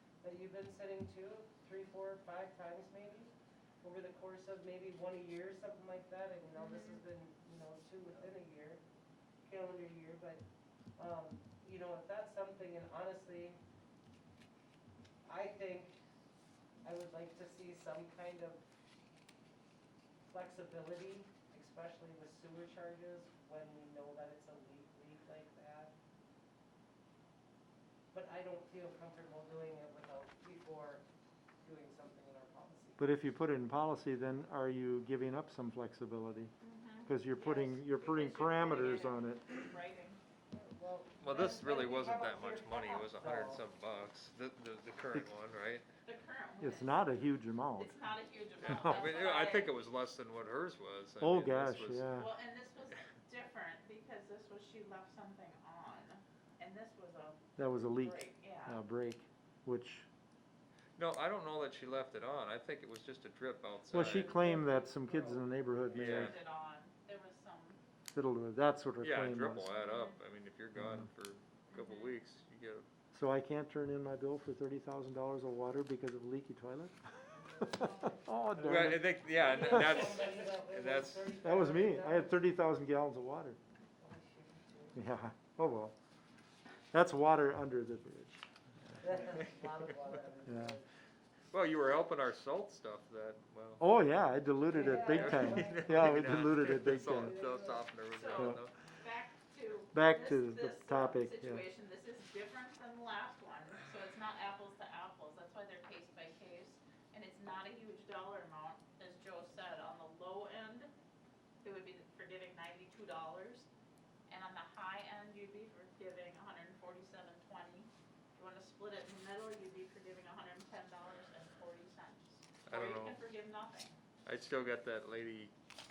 that you've been sitting two, three, four, five times maybe, over the course of maybe one a year, something like that, and now this has been, you know, two within a year, calendar year, but, um, you know, if that's something, and honestly, I think I would like to see some kind of flexibility, especially with sewer charges, when we know that it's a leak, leak like that. But I don't feel comfortable doing it without, before doing something in our policy. But if you put it in policy, then are you giving up some flexibility? Mhm. Because you're putting, Yes, you're putting because you're putting it parameters on it. in Mm-hmm. Writing. Well, Well, this then- really then we wasn't have a that much clear money, it was path, a hundred and though. some bucks, the, the, the current one, right? The current one. It's not a huge amount. It's not a huge amount. I That's mean, what I think it was less than what hers was. I Oh, mean, this gosh, was- yeah. Well, and this was different because this was, she left something on and this was a That was a leak, break, yeah. a break, which, No, I don't know that she left it on, I think it was just a drip outside. well, she claimed that some kids in the neighborhood may have turned it on. There was some, fiddled with, it. Mm-hmm. that's what her Yeah, a claim drip was. will add up, I mean, if you're gone for a couple Mhm. weeks, you get a So I can't turn in my bill for thirty thousand dollars of water because of a leaky toilet? Oh, darn Well, I it. think, yeah, and that's, Somebody that we and were that's- certified That was me. with I had thirty thousand gallons of water. Yeah, oh well. That's water under the bridge. A lot of water. Yeah. well, you were helping our salt stuff that, well. Oh, yeah, I diluted it big Yeah. time. Yeah, we diluted it big Salt time. and stuff softener was So- gone, though. back to. Back this- to the this, um, topic, yeah. Situation, this is different than the last one, so it's not apples to apples, that's why they're case by case. And it's not a huge dollar amount, as Joe said, on the low end, it would be forgiving ninety-two dollars. And on the high end, you'd be forgiving a hundred and forty-seven twenty. If you wanna split it in the middle, you'd be forgiving a hundred and ten dollars and forty cents. I don't Or you know. can forgive nothing. I still got that lady,